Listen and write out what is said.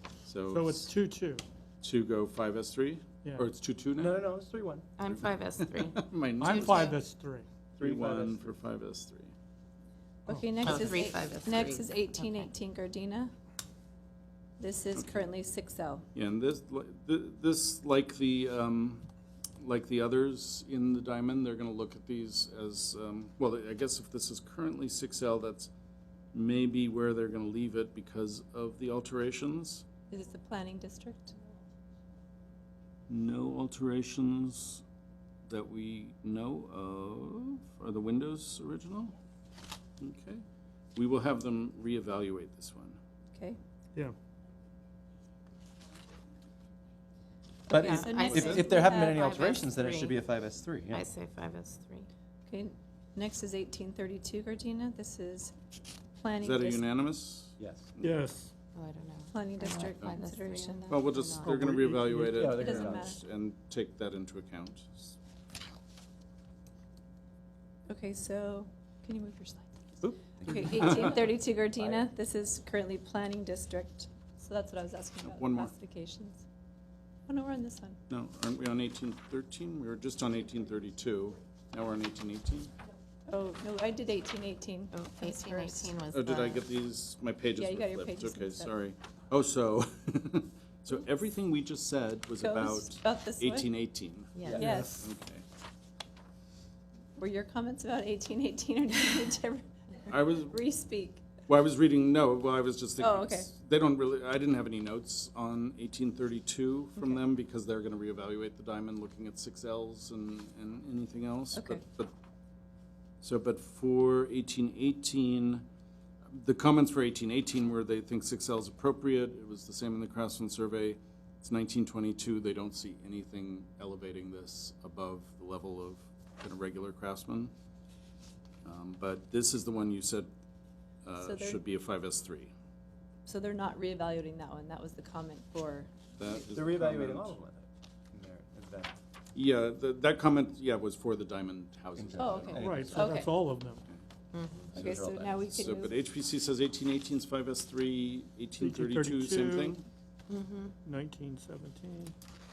So so it's two, two, two go five S three? yeah. Or it's two two No, no, now? no. It's three one. I'm 5S3. My I'm notes. five S three. Three Three five one S for five S three. Okay, next Oh, is, three, eight- five, that's next three. is eighteen Okay. eighteen Gardena. This is currently six L. Yeah, and this, li- th- this, like the, um, like the others in the diamond, they're gonna look at these as, um, well, I guess if this is currently six L, that's maybe where they're gonna leave it because of the alterations. Is it the planning district? No alterations that we know of. Are the windows original? Okay. We will have them reevaluate this one. Okay, Yeah, But Yeah, is- so I next if, is say- if there haven't been any Uh, alterations, then it should 5S3. be a five S three. I Yeah. say 5S3. okay, next is eighteen thirty-two Gardena. This is planning Is that a dis- unanimous? Yes. yes. Oh, I don't know. planning They're not district five, that's three. consideration. Well, we'll Or just, not. they're gonna Oh, we- we- reevaluate yeah, it they're gonna- and- and take that into account. Oh. Okay, so, can you move your slide? Oop. Okay, eighteen thirty-two Gardena. This is currently planning district. So that's what I was asking about, One more. classifications. Oh, no, we're on this one. No, aren't we on eighteen thirteen? We were just on eighteen thirty-two. Now we're on eighteen eighteen. Oh, no, I did eighteen eighteen. Oh, 1818 was Oh, did I the- get these? My pages Yeah, you got your were flipped. pages Okay, mixed up. sorry. Oh, so, so everything we just said was about About this one? eighteen eighteen. Yeah. Yes. Okay. Were your comments about eighteen eighteen or did you need to I was, re-speak? well, I was reading, no, well, I was just thinking. Oh, okay. it's- They don't really, I didn't have any notes on eighteen thirty-two from them because they're gonna reevaluate the diamond, looking at six Ls and, and anything else. but- Okay. But, so, but for eighteen eighteen, the comments for eighteen eighteen were they think six L is appropriate, it was the same in the Craftsman survey. It's nineteen twenty-two, they don't see anything elevating this above the level of kind of regular craftsman. Um, but this is the one you said, So uh, they're- should be a five S three. So they're not reevaluating that one, that was the comment for, That is They're the reevaluating comment. all of them. I think, in there, in that. Yeah, the, that comment, yeah, was for the diamond houses. Oh, okay. Anything. Right, so Okay. that's all of them. Mm-hmm. okay, so now we can So, but move, HPC says eighteen eighteen is five S three, eighteen thirty-two, same 1832. Mm-hmm. thing? Nineteen seventeen.